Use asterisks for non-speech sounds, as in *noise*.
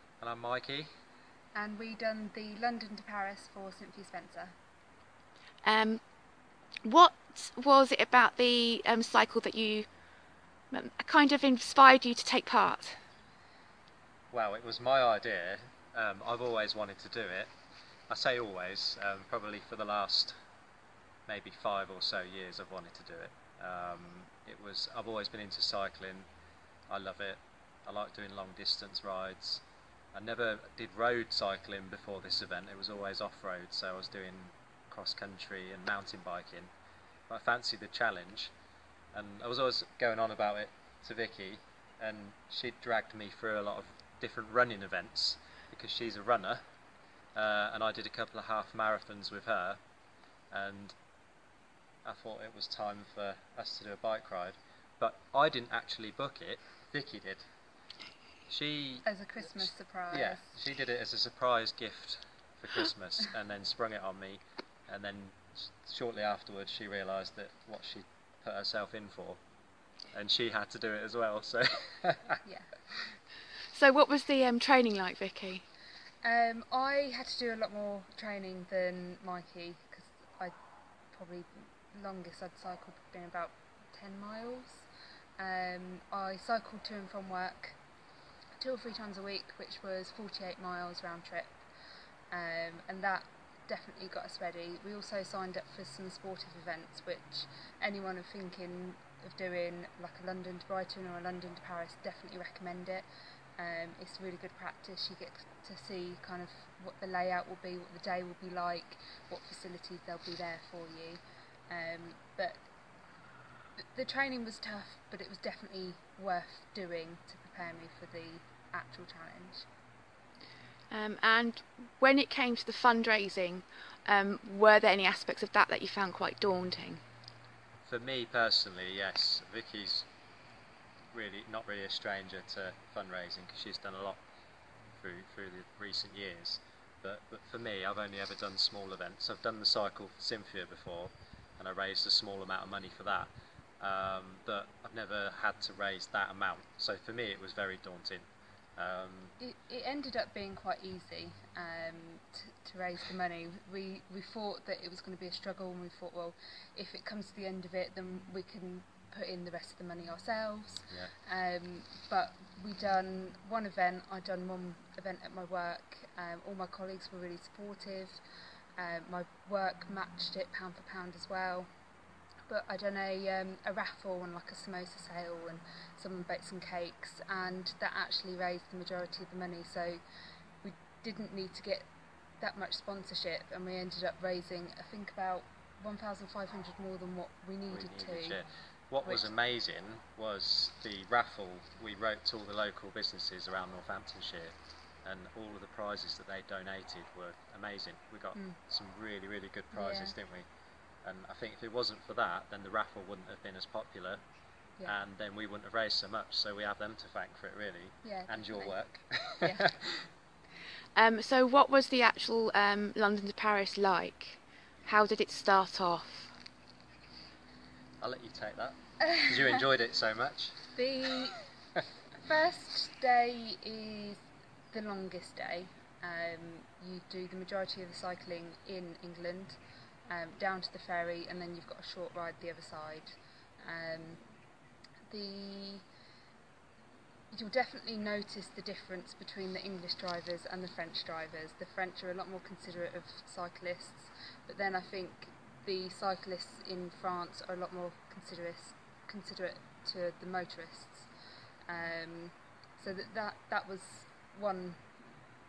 And I'm Mikey. and we done the London to Paris for Cynthia Spencer. Um, what was it about the um, cycle that you um, kind of inspired you to take part? Well, it was my idea. Um, I've always wanted to do it. I say always, um, probably for the last maybe five or so years I've wanted to do it. Um, it was I've always been into cycling. I love it. I like doing long distance rides. I never did road cycling before this event. It was always off road, so I was doing cross country and mountain biking. But I fancied the challenge, and I was always going on about it to Vicky, and she dragged me through a lot of different running events because she's a runner, uh, and I did a couple of half marathons with her, and I thought it was time for us to do a bike ride. But I didn't actually book it. Vicky did. She As a Christmas surprise. yeah, she did it as a surprise gift for Christmas, *laughs* and then sprung it on me. And then shortly afterwards, she realised that what she put herself in for, and she had to do it as well. So *laughs* Yeah. So, what was the um, training like, Vicky? Um, I had to do a lot more training than Mikey because I probably longest I'd cycled been about 10 miles. Um, I cycled to and from work two or three times a week, which was 48 miles round trip, um, and that definitely got us ready. We also signed up for some sportive events, which anyone thinking of doing, like a London to Brighton or a London to Paris, definitely recommend it. Um, it's really good practice. You get to see kind of what the layout will be, what the day will be like, what facilities they'll be there for you. Um, but the training was tough, but it was definitely worth doing to prepare me for the actual challenge. Um, and when it came to the fundraising, um, were there any aspects of that that you found quite daunting? for me personally, yes, Vicky's really not really a stranger to fundraising because she's done a lot through through the recent years. But but for me, I've only ever done small events. I've done the cycle for Cynthia before, and I raised a small amount of money for that. Um, but I've never had to raise that amount. So for me, it was very daunting. Um, It, it ended up being quite easy um, to, to raise the money. We we thought that it was going to be a struggle, and we thought, well, if it comes to the end of it, then we can put in the rest of the money ourselves. yeah. Um, but we done one event. I done one event at my work. Um, all my colleagues were really supportive. Um, my work matched it pound for pound as well. But I done a um, a raffle and like a samosa sale, and someone baked some cakes, and that actually raised the majority of the money. So we didn't need to get that much sponsorship, and we ended up raising I think about 1,500 more than what we we needed, needed to. to. What was amazing was the raffle we wrote to all the local businesses around Northamptonshire, and all of the prizes that they donated were amazing. We got Mm. some really, really good prizes, Yeah. didn't we? And I think if it wasn't for that, then the raffle wouldn't have been as popular, Yeah. and then we wouldn't have raised so much. So we have them to thank for it, really, Yeah, and your work. Yeah. *laughs* Um, so, what was the actual um, London to Paris like? How did it start off? I'll let you take that because you *laughs* enjoyed it so much. The *laughs* first day is the longest day. Um, you do the majority of the cycling in England, um, down to the ferry, and then you've got a short ride the other side. Um, the you'll definitely notice the difference between the English drivers and the French drivers. The French are a lot more considerate of cyclists, but then I think the cyclists in France are a lot more considerate considerate to the motorists. Um, so that, that that was one